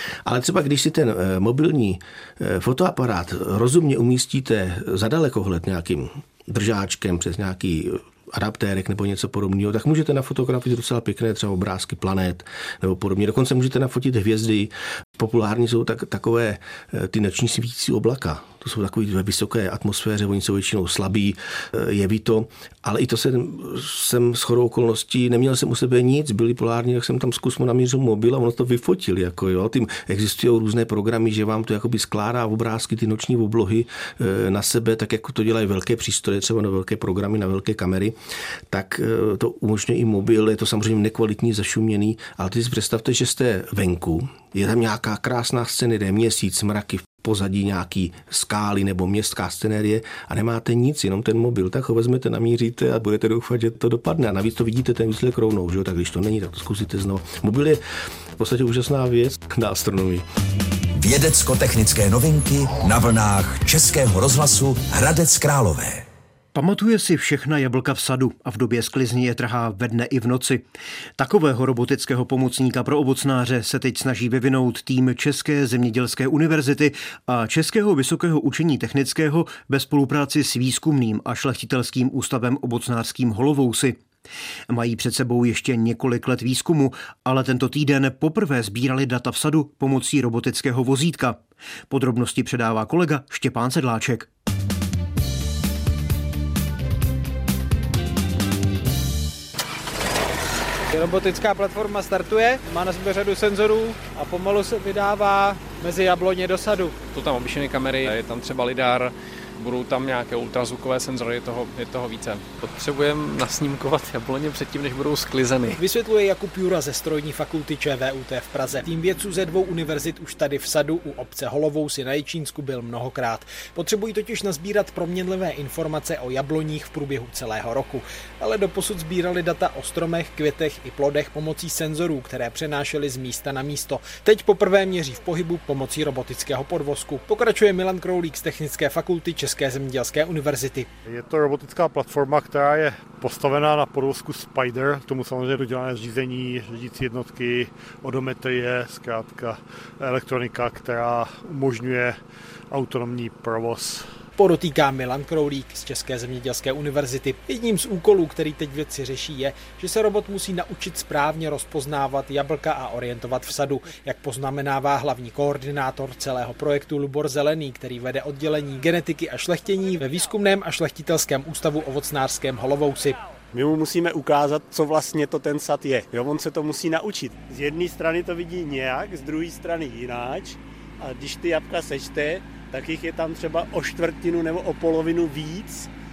Ale třeba když si ten eh, mobilní fotoaparát rozumně umístíte za dalekohled nějakým držáčkem přes nějaký adaptérek nebo něco podobného, tak můžete nafotografovat docela pěkné třeba obrázky planet nebo podobně. Dokonce můžete nafotit hvězdy. Populární jsou tak, takové eh, ty noční svítící oblaka. To jsou takové ve vysoké atmosféře, oni jsou většinou slabí, eh, jeví to, ale i to jsem, jsem s chodou okolností, neměl jsem u sebe nic, byli polární, jak jsem tam zkusmo namířil mobil a ono to vyfotil. Jako jo. Tím existují různé programy, že vám to jakoby skládá obrázky, ty noční oblohy eh, na sebe, tak jako to dělají velké přístroje, třeba na velké programy, na velké kamery, tak eh, to umožňuje i mobil, je to samozřejmě nekvalitní, zašuměný, ale teď si představte, že jste venku, je tam nějaká krásná scénie, měsíc, mraky, pozadí nějaký skály nebo městská scenérie a nemáte nic, jenom ten mobil, tak ho vezmete, namíříte a budete doufat, že to dopadne. A navíc to vidíte ten výsledek rovnou, že? tak když to není, tak to zkusíte znovu. Mobil je v podstatě úžasná věc na astronomii. Vědecko-technické novinky na vlnách Českého rozhlasu Hradec Králové. Pamatuje si všechna jablka v sadu a v době sklizní je trhá ve dne i v noci. Takového robotického pomocníka pro ovocnáře se teď snaží vyvinout tým České zemědělské univerzity a Českého vysokého učení technického ve spolupráci s výzkumným a šlechtitelským ústavem ovocnářským Holovousy. Mají před sebou ještě několik let výzkumu, ale tento týden poprvé sbírali data v sadu pomocí robotického vozítka. Podrobnosti předává kolega Štěpán Sedláček. Robotická platforma startuje, má na sobě řadu senzorů a pomalu se vydává mezi jabloně do sadu. Jsou tam obyčejné kamery, je tam třeba lidar, budou tam nějaké ultrazvukové senzory, je toho, je toho více. Potřebujeme nasnímkovat jabloně předtím, než budou sklizeny. Vysvětluje Jakub Jura ze strojní fakulty ČVUT v Praze. Tým vědců ze dvou univerzit už tady v sadu u obce Holovou si na Ječínsku byl mnohokrát. Potřebují totiž nazbírat proměnlivé informace o jabloních v průběhu celého roku. Ale doposud sbírali data o stromech, květech i plodech pomocí senzorů, které přenášely z místa na místo. Teď poprvé měří v pohybu pomocí robotického podvozku. Pokračuje Milan Kroulík z Technické fakulty České České zemědělské univerzity. Je to robotická platforma, která je postavená na podvozku Spider, tomu samozřejmě dodělané zřízení, řídící jednotky, odometrie, zkrátka elektronika, která umožňuje autonomní provoz Podotýká Milan Kroulík z České zemědělské univerzity. Jedním z úkolů, který teď věci řeší, je, že se robot musí naučit správně rozpoznávat jablka a orientovat v sadu, jak poznamenává hlavní koordinátor celého projektu Lubor Zelený, který vede oddělení genetiky a šlechtění ve výzkumném a šlechtitelském ústavu ovocnářském Holovousi. My mu musíme ukázat, co vlastně to ten sad je. Jo, on se to musí naučit. Z jedné strany to vidí nějak, z druhé strany jináč. A když ty jabka sečte, tak jich je tam třeba o čtvrtinu nebo o polovinu víc,